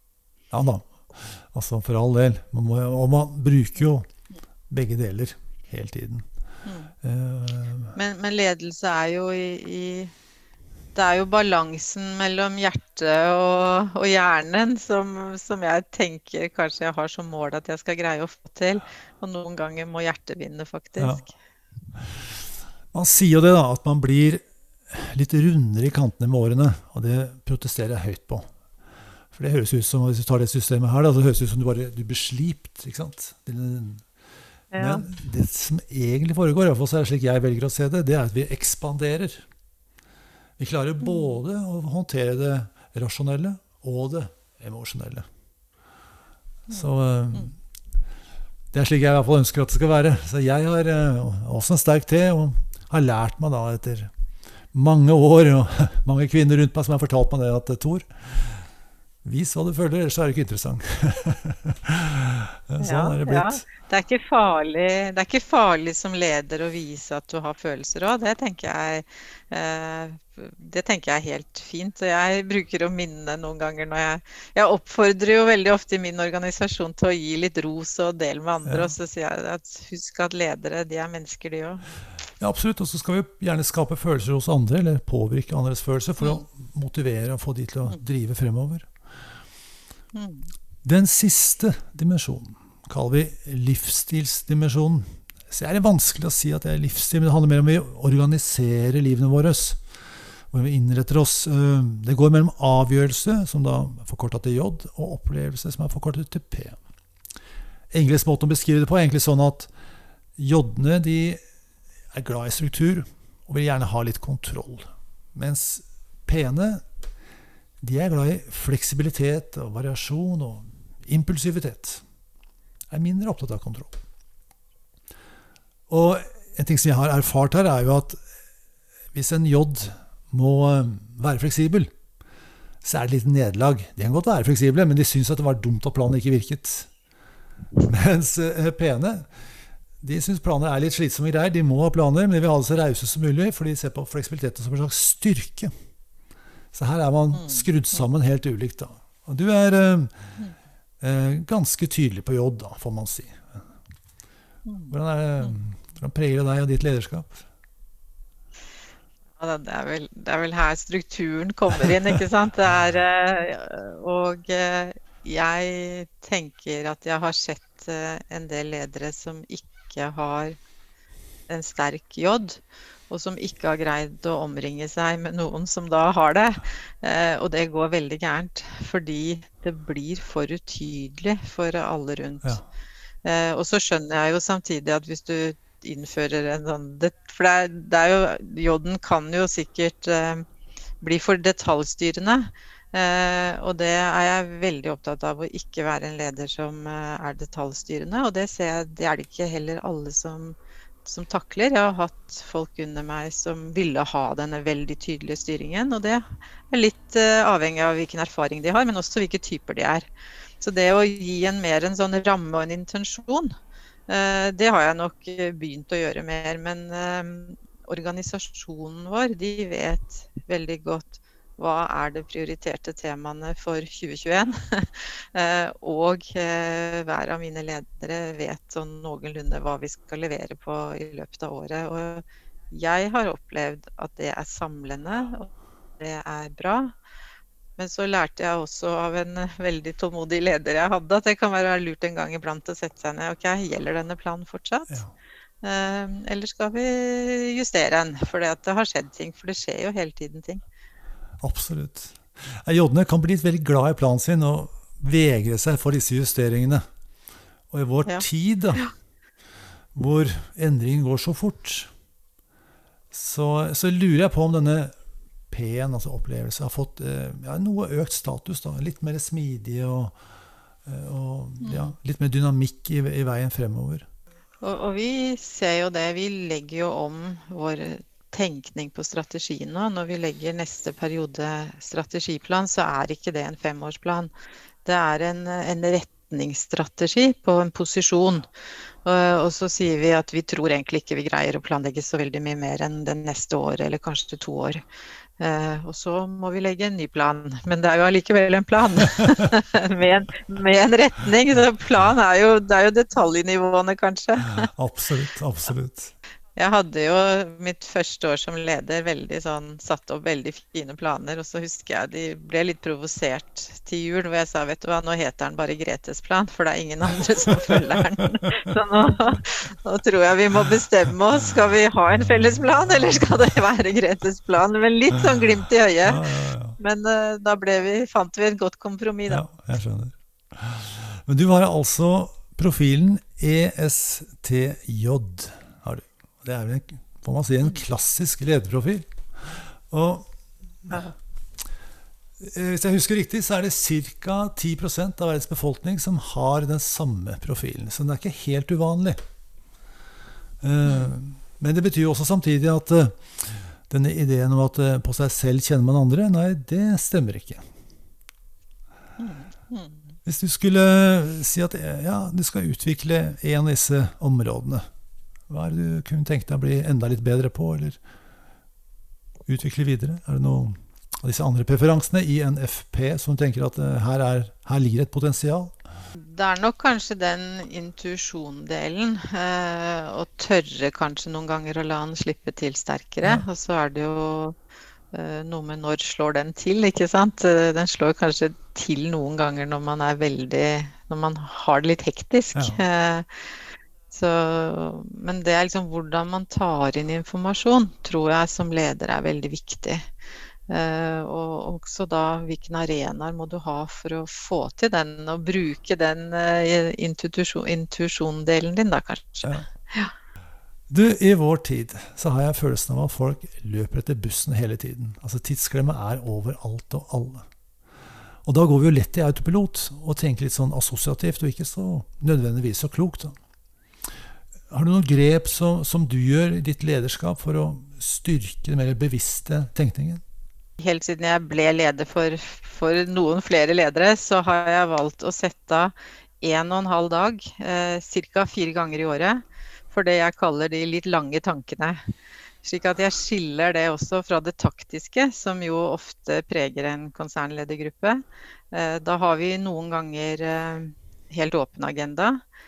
Ja da. Altså for all del. Man må, og man bruker jo begge deler hele tiden. Mm. Uh, men, men, ledelse er jo i, i, Det er jo balansen mellom hjertet og, og hjernen som, som, jeg tenker kanskje jeg har som mål at jeg skal greie å få til. Og noen ganger må hjertet vinne, faktisk. Ja. Man sier jo det, da, at man blir litt rundere i kantene med årene. Og det protesterer jeg høyt på. For det høres ut som hvis du tar det systemet her, da, så høres det ut som du bare du blir slipt. ikke sant? Men det som egentlig foregår, i hvert fall så er det slik jeg velger å se det, det er at vi ekspanderer. Vi klarer mm. både å håndtere det rasjonelle og det emosjonelle. Mm. Så eh, det er slik jeg i hvert fall ønsker at det skal være. Så jeg har eh, også en sterk te, og har lært meg da etter mange år og mange kvinner rundt meg som har fortalt meg det at Tor, Vis hva du føler, ellers er det ikke interessant. sånn ja, er det blitt. Ja. Det, er ikke farlig, det er ikke farlig som leder å vise at du har følelser òg. Det, eh, det tenker jeg er helt fint. Og jeg bruker å minne noen ganger når jeg Jeg oppfordrer jo veldig ofte i min organisasjon til å gi litt ros og dele med andre. Ja. Og så sier jeg at husk at ledere, de er mennesker, de òg. Ja, absolutt. Og så skal vi gjerne skape følelser hos andre, eller påvirke andres følelser, for mm. å motivere og få de til å mm. drive fremover. Den siste dimensjonen kaller vi livsstilsdimensjonen. Så er det vanskelig å si at det er livsstil, men det handler mer om vi organiserer livene våre. Hvordan vi innretter oss. Øh, det går mellom avgjørelse, som da er forkorta til J, og opplevelse, som er forkortet til P. Engelsk måte å beskrive det på er egentlig sånn at J-ene er glad i struktur og vil gjerne ha litt kontroll. Mens P-ene de er glad i fleksibilitet og variasjon og impulsivitet. Er mindre opptatt av kontroll. Og en ting som jeg har erfart her, er jo at hvis en J må eh, være fleksibel, så er det et lite nederlag. De kan godt være fleksible, men de syns at det var dumt at planen ikke virket. Mens Pene P-ene de syns planer er litt slitsomme greier. De må ha planer, men de vil ha det så rause som mulig, for de ser på fleksibiliteten som en slags styrke. Så her er man mm. skrudd sammen helt ulikt. da. Og du er eh, eh, ganske tydelig på J, da, får man si. Hvordan, er, hvordan preger det deg og ditt lederskap? Ja, det, er vel, det, er vel, her strukturen kommer inn, ikke sant. Er, eh, og eh, jeg tenker at jeg har sett en del ledere som ikke har en sterk J og som ikke har greid å omringe seg med noen som da har det. Eh, og det går veldig gærent, fordi det blir for utydelig for alle rundt. Ja. Eh, og så skjønner jeg jo samtidig at hvis du innfører en sånn det, For det er, det er jo J-en kan jo sikkert eh, bli for detaljstyrende. Uh, og det er jeg veldig opptatt av å ikke være en leder som uh, er detaljstyrende. Og det, jeg, det, er det ikke heller alle som som takler. Jeg har hatt folk under meg som ville ha denne veldig tydelige styringen. Og det er litt uh, avhengig av hvilken erfaring de har, men også hvilke typer de er. Så det å gi en mer en sånn ramme og en intensjon, uh, det har jeg nok eh, begynt å gjøre mer. Men organisasjonen vår, de vet veldig godt hva er de prioriterte temaene for 2021? Eh, og eh, hver av mine ledere vet sånn noenlunde hva vi skal levere på i løpet av året. Og Jeg har opplevd at det er samlende, og det er bra. Men så lærte jeg også av en veldig tålmodig leder jeg hadde, at det kan være lurt en gang iblant å sette seg ned. Ok, gjelder denne planen fortsatt? Ja. Eh, eller skal vi justere den? For det har skjedd ting. For det skjer jo hele tiden ting. Absolutt. Jodne kan bli veldig glad i planen sin og vegre seg for disse justeringene. Og i vår Ja. tid, da, hvor endringen går så fort, så, så lurer jeg på om denne P-en, altså opplevelse, har fått eh, ja, noe økt status. da, Litt mer smidig og, eh, og ja, litt mer dynamikk i, i veien fremover. Og, og vi ser jo det. Vi legger jo om vår tenkning på strategi nå. Når vi legger neste periode strategiplan, så er ikke det en femårsplan. Det er en, en retningsstrategi på en posisjon. Og, så sier vi at vi tror egentlig ikke vi greier å planlegge så veldig mye mer enn det neste året, eller kanskje to år. Eh, og så må vi legge en ny plan. Men det er jo allikevel en plan med, en, med en retning. Så plan er jo, det er jo detaljnivåene, kanskje. Absolutt. Absolutt. Jeg hadde jo mitt første år som leder veldig sånn, satt opp veldig fine planer, og så husker jeg de ble litt provosert til jul hvor jeg sa vet du hva, nå heter den bare Gretes plan, for det er ingen andre som følger den. Så nå, nå tror jeg vi må bestemme oss. Skal vi ha en felles plan, eller skal det være Gretes plan? Men litt sånn glimt i øyet. Men uh, da vi, fant vi et godt kompromiss, da. Ja, jeg skjønner. Men du har altså profilen ESTJ. Det er vel en, får man si, en klassisk lederprofil. Og eh, hvis jeg husker riktig, så er det ca. 10 av verdens befolkning som har den samme profilen. Så den er ikke helt uvanlig. Eh, Men det betyr jo også samtidig at eh, denne ideen om at på seg selv kjenner man andre, nei, det stemmer ikke. Hvis du skulle si at ja, du skal utvikle en av disse områdene, hva er det du kunne tenkt deg å bli enda litt bedre på, eller utvikle videre? Er det noen av disse andre preferansene i en FP som du tenker at eh, her, er, her ligger et potensial? Det er nok kanskje den intuisjondelen. Eh, å tørre kanskje noen ganger å la den slippe til sterkere. Ja. Og så er det jo eh, noe med når slår den til, ikke sant. Eh, Den slår kanskje til noen ganger når man er veldig Når man har det litt hektisk. Eh, så, men det er liksom hvordan man tar inn informasjon, tror jeg som leder er veldig viktig. Uh, og også da hvilken arenaer må du ha for å få til den, og bruke den uh, intuisjondelen din, da kanskje. Ja. Du, I vår tid så har jeg følelsen av at folk løper etter bussen hele tiden. Altså Tidsklemma er overalt og alle. Og da går vi jo lett i autopilot og tenker litt sånn assosiativt, og ikke så nødvendigvis så klokt. da. Har du noen grep som, som du gjør i ditt lederskap for å styrke den mer bevisste tenkningen? Helt siden jeg ble leder for, for noen flere ledere, så har jeg valgt å sette av en og en halv dag, eh, ca. fire ganger i året, for det jeg kaller de litt lange tankene. Slik at jeg skiller det også fra det taktiske, som jo ofte preger en konsernledergruppe. Eh, da har vi noen ganger eh, helt åpen agenda.